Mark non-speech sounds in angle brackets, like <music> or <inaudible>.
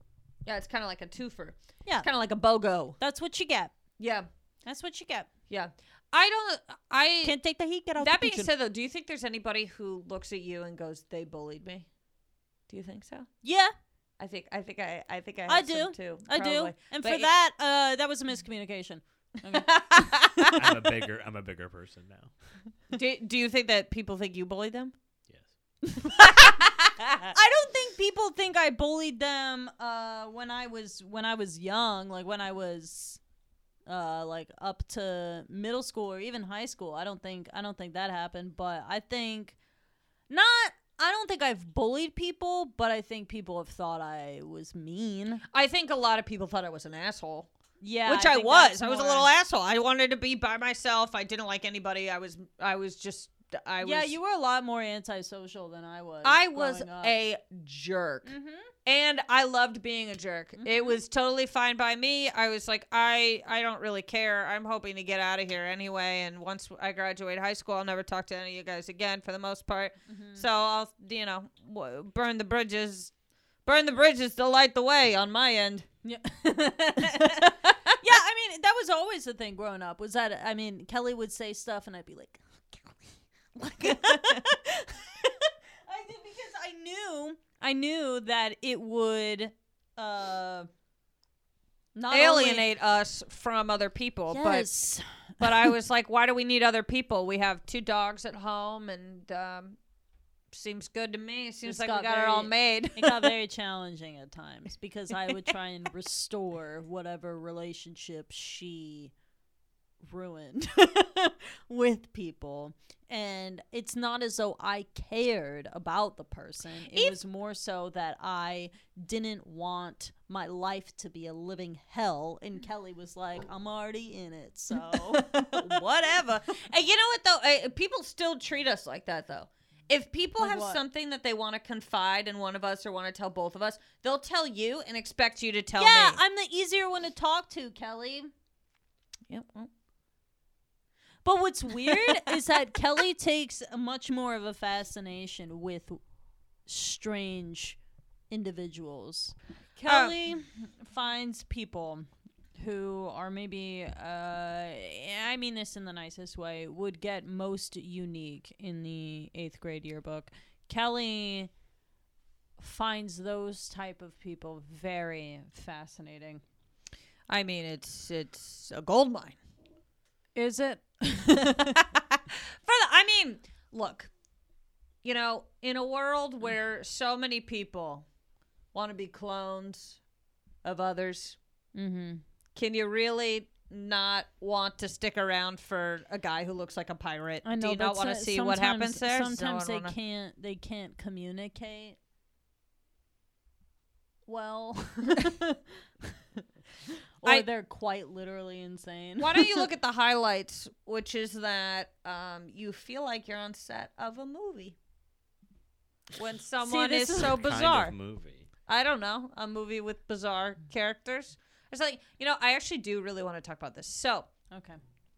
Yeah, it's kind of like a twofer. Yeah. It's kind of like a BOGO. that's what you get Yeah. that's what you get Yeah. I don't. I. can't take the heat get out that the being kitchen. said, though, do you think there's anybody who looks at you and goes, "They bullied me"? Do you think so? yeah I think. I think. I. I think. I. Have I some do. too. i do probably. and But for it- that uh that was a miscommunication <laughs> <laughs> <laughs> I'm a bigger I'm a bigger person now. do, do you think that people think you bullied them? Yes. I don't think people think I bullied them uh, when I was when I was young, like when I was uh, like up to middle school or even high school. I don't think I don't think that happened, but I think not. I don't think I've bullied people, but I think people have thought I was mean. I think a lot of people thought I was an asshole, Yeah, which I, think was. that's I was a more- little asshole. I wanted to be by myself. I didn't like anybody. I was. I was just. I was. yeah, you were a lot more antisocial than I was. I was growing up. a jerk. Mhm. and I loved being a jerk. Mm-hmm. It was totally fine by me. I was like, I I don't really care. I'm hoping to get out of here anyway. And once I graduate high school, I'll never talk to any of you guys again for the most part. Mm-hmm. So I'll you know w- burn the bridges, burn the bridges to light the way on my end. <laughs> Yeah. <laughs> yeah, I mean, that was always the thing growing up. Was that I mean, Kelly would say stuff and I'd be like, "Oh, Kelly. <laughs> I did because I knew I knew that it would uh not only- Alienate us from other people, but Yes. but <laughs> I was like, why do we need other people? We have two dogs at home, and um, seems good to me. Seems This like we got got it all very- made. <laughs> it got very challenging at times because I would try and restore whatever relationship she ruined <laughs> with people. And it's not as though I cared about the person. It was more so that I didn't want my life to be a living hell. And Kelly was like, I'm already in it. So, whatever. And you know what though? Uh, people still treat us like that though. If people Like have what? something that they want to confide in one of us or want to tell both of us, they'll tell you and expect you to tell yeah, me. I'm the easier one to talk to, Kelly. Yep. But what's weird is that Kelly takes much more of a fascination with strange individuals. Kelly finds people who are maybe, uh, I mean this in the nicest way, would get most unique in the eighth grade yearbook. Kelly finds those type of people very fascinating. I mean, it's it's a gold mine. Is it? For the, I mean, look, you know, in a world where so many people want to be clones of others, <laughs> Mm-hmm. can you really not want to stick around for a guy who looks like a pirate? I know. Do you not but want to so- see what sometimes- happens there? Does Sometimes they no one wanna- can't. They can't communicate. Well, <laughs> or I- they're quite literally insane. Why don't you look at the highlights, which is that um, you feel like you're on set of a movie when someone this is, is- so Kind of bizarre. movie. I don't know, a movie with bizarre characters. It's like you know, I actually do really want to talk about this. So. <laughs> okay.